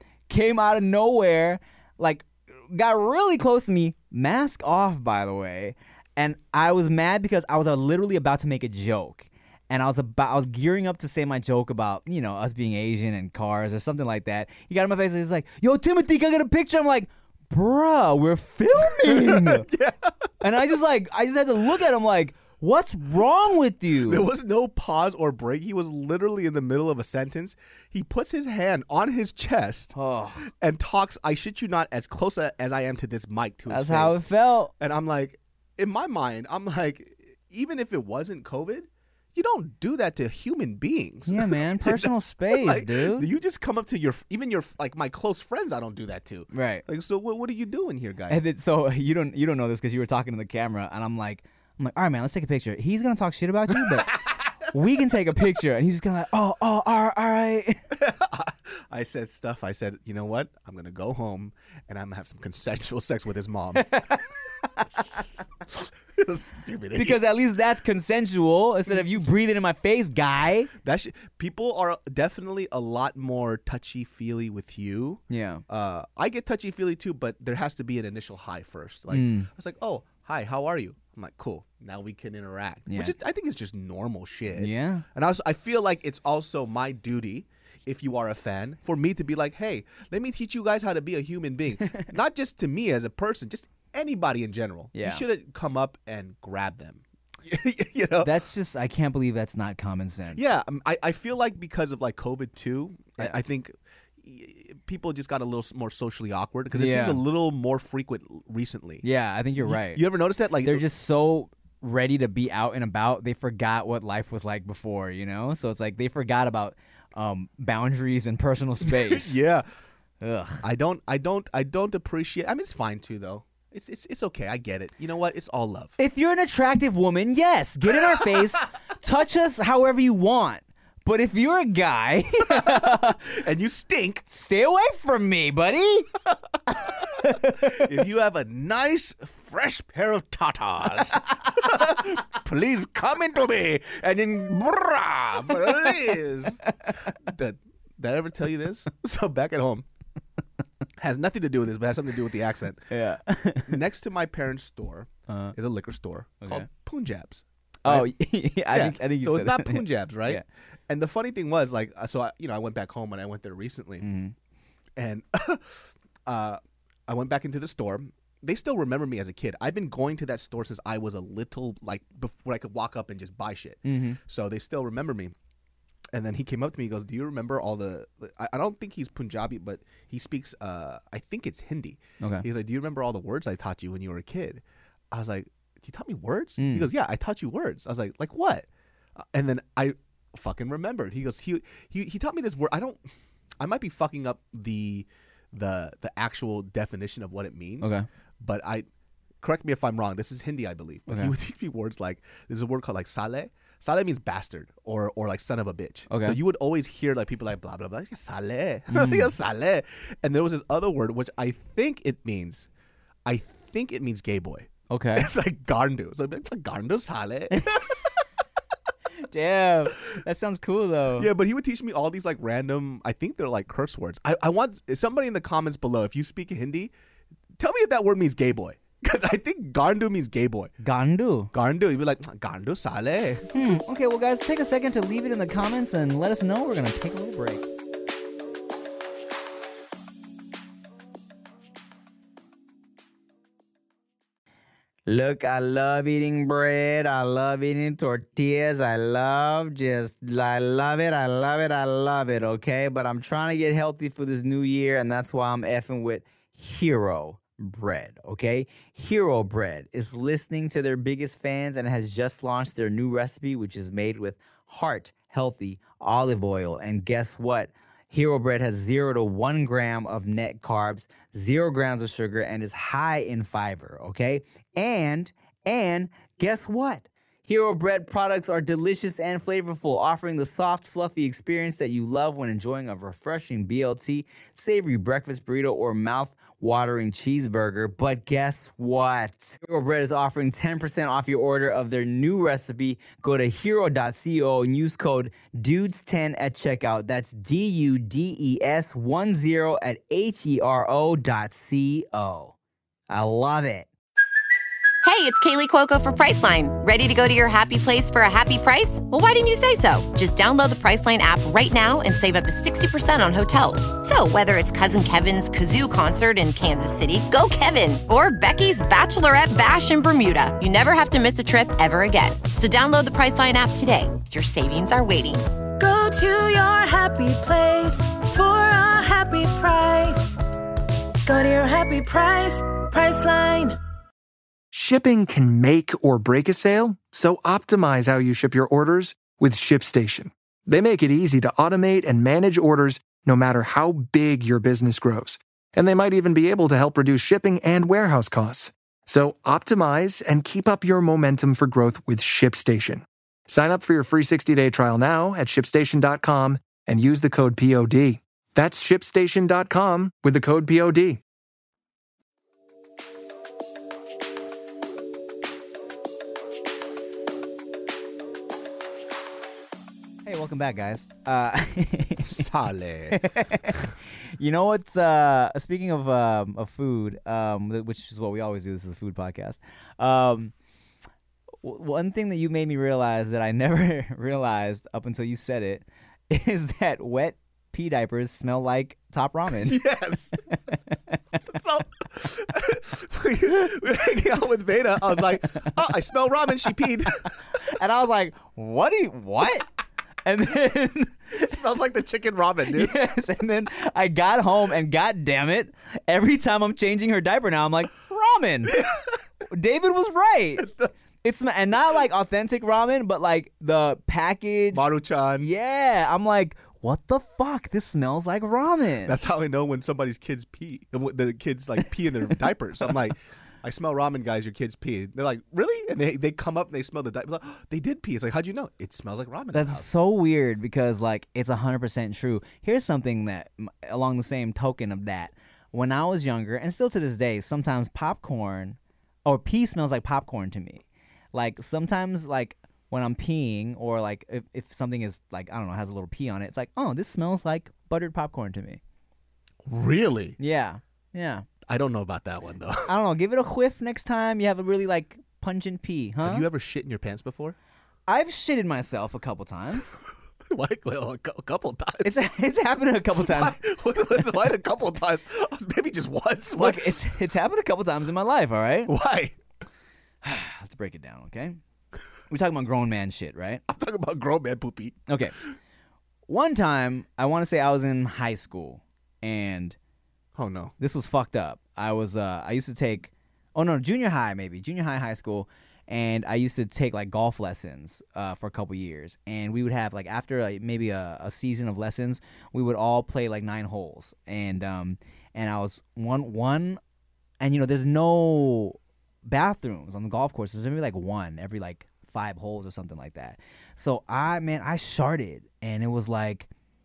came out of nowhere, like got really close to me, mask off, by the way. And I was mad because I was uh, literally about to make a joke. And I was about I was gearing up to say my joke about, you know, us being Asian and cars or something like that. He got in my face and he's like, Yo, Timothy, can I get a picture? I'm like, bruh, we're filming. And I just like, I just had to look at him like, what's wrong with you? There was no pause or break. He was literally in the middle of a sentence. He puts his hand on his chest oh, and talks, I shit you not, as close a- as I am to this mic to his that's face. how it felt. and I'm like, in my mind, I'm like, even if it wasn't COVID, you don't do that to human beings. Yeah, man. Personal space, like, dude. You just come up to your, even your, like my close friends, I don't do that to. Right. Like, so what, what are you doing here, guy? And then, so you don't you don't know this because you were talking to the camera, and I'm like, I'm like, all right, man, let's take a picture. He's gonna talk shit about you, but we can take a picture. And he's just gonna like, oh, oh, all right, all right. I said stuff. I said, you know what? I'm gonna go home and I'm gonna have some consensual sex with his mom. Stupid because at least that's consensual instead of you breathing in my face, guy. that shit, people are definitely a lot more touchy feely with you. Yeah. Uh, I get touchy feely too, but there has to be an initial hi first. Like Mm. I was like, oh, hi, how are you? I'm like, cool. Now we can interact, Yeah. which is, I think is just normal shit. Yeah. And I was, I feel like it's also my duty, if you are a fan, for me to be like, hey, let me teach you guys how to be a human being, not just to me as a person, just anybody in general. Yeah. You should have come up and grab them. you know. That's just I can't believe that's not common sense. yeah, um, I, I feel like because of like COVID too, Yeah. I, I think people just got a little more socially awkward because it Yeah. seems a little more frequent recently. Yeah, I think you're You- right. You ever notice that? Like They're just so ready to be out and about. They forgot what life was like before, you know? So it's like they forgot about um, boundaries and personal space. yeah. Ugh. I don't I don't I don't appreciate I mean it's fine too though. It's it's it's okay. I get it. You know what? It's all love. If you're an attractive woman, yes, get in our face, touch us however you want. But if you're a guy, And you stink stay away from me, buddy. if you have a nice fresh pair of tatas. please come into me and in brah, please. Did, did I ever tell you this? So back at home. Has nothing to do with this, but has something to do with the accent. Yeah. Next to my parents' store Uh-huh. is a liquor store called Okay. Oh, right? yeah, I Yeah. think I think you so it's not it. Punjabs, right? Yeah. And the funny thing was, like, uh, so I, you know, I went back home and I went there recently, Mm-hmm. and uh, I went back into the store. They still remember me as a kid. I've been going to that store since I was a little, like, before I could walk up and just buy shit. Mm-hmm. So they still remember me. And then he came up to me. He goes, "Do you remember all the? I, I don't think he's Punjabi, but he speaks. Uh, I think it's Hindi. Okay. He's like, "Do you remember all the words I taught you when you were a kid?" I was like, "You taught me words?" Mm. He goes, "Yeah, I taught you words." I was like, "Like what?" Uh, And then I fucking remembered. He goes, "He he he taught me this word. I don't. I might be fucking up the the the actual definition of what it means. Okay. But I correct me if I'm wrong. This is Hindi, I believe. But Okay. he would teach me words like there's a word called like sale. Sale means bastard or or like son of a bitch. Okay. So you would always hear like people like blah blah blah sale, Mm. Sale, and there was this other word which I think it means, I think it means gay boy. Okay. It's like garndu. So it's like garndu sale. Damn. That sounds cool though. yeah, but he would teach me all these like random. I think they're like curse words. I I want somebody in the comments below if you speak Hindi, tell me if that word means gay boy. Because I think garndu means gay boy. Gandu. Garndu, you'd be like garndu sale. Hmm. Okay, well, guys, take a second to leave it in the comments and let us know. We're gonna take a little break. Look, I love eating bread. I love eating tortillas. I love just, I love it. I love it. I love it. Okay. But I'm trying to get healthy for this new year. And that's why I'm effing with Hero Bread. Okay. Hero Bread is listening to their biggest fans and has just launched their new recipe, which is made with heart healthy olive oil. And guess what? Hero Bread has zero to one gram of net carbs, zero grams of sugar, and is high in fiber. Okay, and and guess what? Hero Bread products are delicious and flavorful, offering the soft, fluffy experience that you love when enjoying a refreshing BLT, savory breakfast burrito, or mouth watering cheeseburger. But guess what? Hero Bread is offering 10% off your order of their new recipe. Go to hero.co and use code DUDES10 at checkout. That's D U D E S 10 at H E R O dot C O. I love it. Hey, it's Kaley Cuoco for Priceline. Ready to go to your happy place for a happy price? Well, why didn't you say so? Just download the Priceline app right now and save up to 60% on hotels. So, whether it's Cousin Kevin's Kazoo concert in Kansas City, go Kevin, or Becky's Bachelorette Bash in Bermuda, you never have to miss a trip ever again. So, download the Priceline app today. Your savings are waiting. Go to your happy place for a happy price. Go to your happy price, Priceline. Shipping can make or break a sale, so optimize how you ship your orders with ShipStation. They make it easy to automate and manage orders no matter how big your business grows. And they might even be able to help reduce shipping and warehouse costs. So optimize and keep up your momentum for growth with ShipStation. Sign up for your free 60-day trial now at shipstation.com and use the code POD. That's shipstation.com with the code POD. Hey, welcome back, guys. Uh, Sale. you know what's uh speaking of um of food um which is what we always do this is a food podcast um w- one thing that you made me realize that I never realized up until you said it is that wet pee diapers smell like top ramen yes. so we were hanging out with Veda. I was like, oh, I smell ramen. She peed. and I was like what do you what and then it smells like the chicken ramen, dude. yes and then I got home and god damn it every time I'm changing her diaper now I'm like ramen David was right it's sm- and not like authentic ramen but like the package Maruchan. Yeah, I'm like, what the fuck? This smells like ramen. That's how I know when somebody's kids pee. The kids like pee in their diapers. I'm like, I smell ramen, guys. Your kids pee. They're like, really? And they, they come up and they smell the diaper. Like, "Oh, they did pee. It's like, how'd you know? It smells like ramen. That's house." so weird because like it's 100% true. Here's something that along the same token of that. When I was younger and still to this day, sometimes popcorn or pee smells like popcorn to me. Like sometimes like when I'm peeing or like if, if something is like I don't know has a little pee on it, it's like, "Oh, this smells like buttered popcorn to me." Really? Yeah. Yeah. I don't know about that one though. I don't know, give it a whiff next time you have a really like pungent pee, huh? Have you ever shit in your pants before? I've shitted myself a couple times. Why? Well, a couple times. It's it's happened a couple times. Why, why a couple times? Maybe just once. Why? Look, it's it's happened a couple times in my life. All right, Why? let's break it down. Okay, we're talking about grown man shit, right? I'm talking about grown man poopy. Okay. One time, I want to say I was in high school, and Oh no. this was fucked up. I was uh I used to take oh no junior high maybe junior high high school, and I used to take like golf lessons uh, for a couple years, and we would have like after like, maybe a, a season of lessons, we would all play like nine holes, and um and I was one one, and you know there's no bathrooms on the golf course. There's maybe like one every like five holes or something like that. So I man I sharted, and it was like